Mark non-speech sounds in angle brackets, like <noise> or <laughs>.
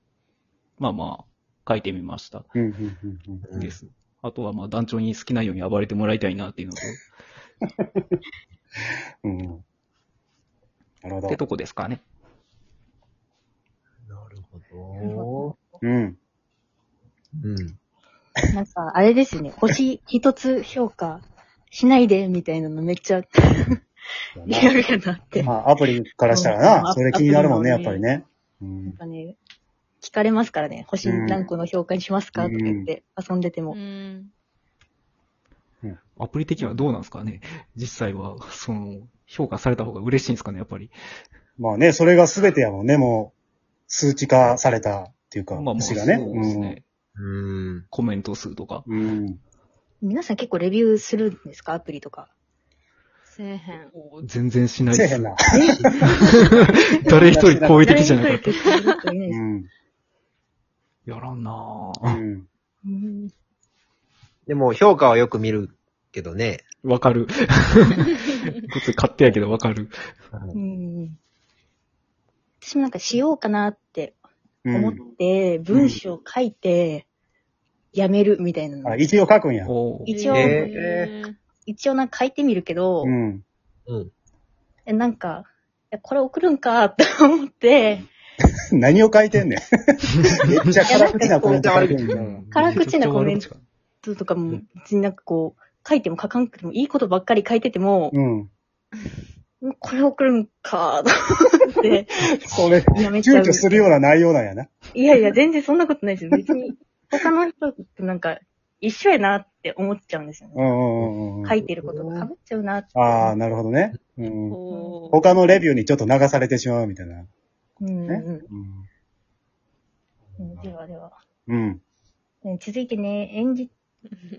まあまあ、書いてみました。うん。うんうんうん。うんです。あとは、まあ、団長に好きなように暴れてもらいたいなっていうのと、っうん。なるほてど。とこですかね。なるほうん。ど。うん。なんか、あれですね、星一つ評価しないで、みたいなのめっちゃ <laughs> リアルやなって。まあ、アプリからしたらな、それ気になるもんね、やっぱりね。うなんん。かね、聞かれますからね、星何個の評価にしますか、とか言って遊んでてもう。ん。アプリ的にはどうなんですかね実際は、その、評価された方が嬉しいんですかねやっぱり。まあね、それが全てやもんね、もう、数値化されたっていうか、まあまあ、そ星うでがすね。ね。うん。コメント数とか。うん。うん。皆さん結構レビューするんですかアプリとか。せえへん。全然しないせえでへんす。な。 <laughs> 誰一人好意的じゃなかった。うた。ん。やらんなうぁ。ん。うんでも、評価はよく見るけどね。わかる。こっち勝手やけどわかる。うん私もなんかしようかなってう思っん。て、文章書いて、やめるみたいなのあ、。一応書くんや。おー一応えー一応なんか書いてみるけどう、ん。 <laughs> うん。えなんか、えこれ送るんかって思って、何を書いてんねん。めっちゃ辛口なコメント書いてんねん。辛口なコメントめちゃくちゃ悪口かとかも別になんかこう、書いても書かんくてもいいことばっかり書いてても、 <laughs> うん。これ送るんかと思 <laughs> って、それ、やめちゃ躊う躇。するような内容なんやな。いやいや、全然そんなことないですよ。別に、他の人となんか、一緒やなって思っちゃうんですよね。うんうんうんうん。書いてることが被っちゃうなって。ああ、なるほどね。うん。おー。他のレビューにちょっと流されてしまうみたいな。うんうんうん。うん。ではでは。うん。ね続いてね、演じ